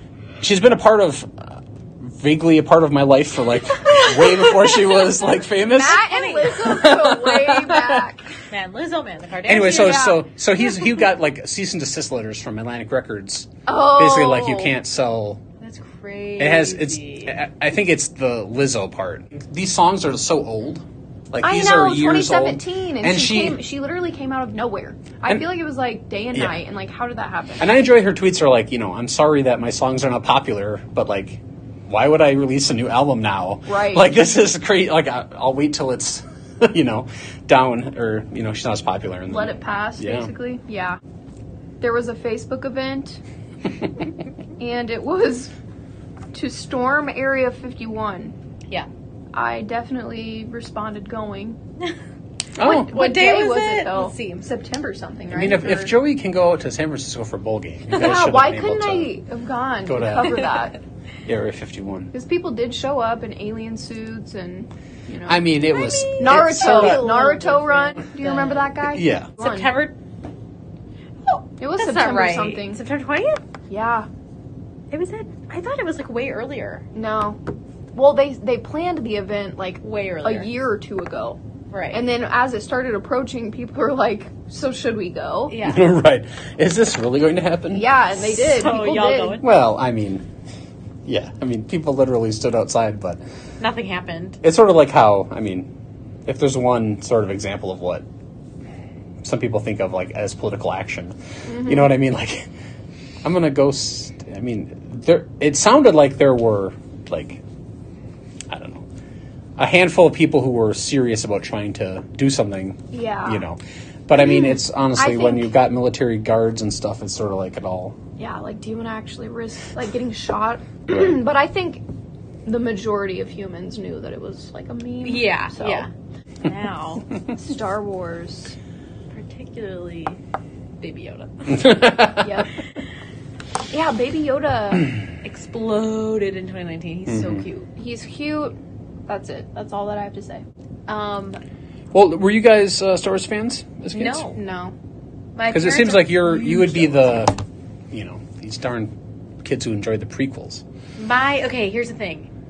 She's been a part of. uh, Vaguely a part of my life for like way before she was like famous. That and Lizzo go way back. Man, Lizzo, man, the Kardashians. Anyway, so Yeah. so so he's he got like cease and desist letters from Atlantic Records. Oh. Basically, like you can't sell. that's crazy. It has it's. I- I think it's the Lizzo part. These songs are so old. Like I these know, are years 2017, old, and, she, came, she literally came out of nowhere. I And- feel like it was like day and Yeah. night, and like how did that happen? and I enjoy her tweets are like you know I'm sorry that my songs are not popular, but like why would I release a new album now? Right. Like this is crazy. Like I, I'll wait till it's you know down or you know she's not as popular and Let then- it pass, Yeah. basically. Yeah. There was a Facebook event, and it was to storm Area 51. yeah. I definitely responded going. Oh. What day was it? though? Let's see. September something, right? I mean, if, Or- if Joey can go to San Francisco for a bowl game, you guys yeah, should why have been able couldn't to- I have gone go to to- cover that? Area 51. Because people did show up in alien suits and, you know. I mean, it was it Naruto, sorta- little Naruto run. different Do you remember than- that guy? Yeah. Run. September. Oh, It was that's September not right. something. September twentieth. Yeah. It was that. I thought it was like way earlier. No. Well, they they planned the event like Way earlier. a year or two ago, Right. and then as it started approaching, people were like, "So should we go?" yeah. right. Is this really going to happen? Yeah, and they did. So people Oh, y'all did. going? Well, I mean, yeah. I mean, people literally stood outside, but Nothing happened. it's sort of like how, I mean, if there's one sort of example of what some people think of like as political action, Mm-hmm. you know what I mean? Like, I'm going to go. St- I mean, there. it sounded like there were, like, I don't know, a handful of people who were serious about trying to do something Yeah. Mm-hmm. you know. But I mean, it's honestly I when think- you've got military guards and stuff, it's sort of like it all. Yeah, like, do you want to actually risk like getting shot? Right. but I think the majority of humans knew that it was like a meme. Yeah. So, Yeah. Now, Star Wars. particularly Baby Yoda yep. Yeah, Baby Yoda. exploded in 2019. He's so cute. He's cute. That's it. That's all that I have to say. Um, Well, were you guys uh, Star Wars fans as kids? No. No. my because it parents seems are like you're you would be huge the, you know, these darn kids who enjoy the prequels. My okay. Here's the thing.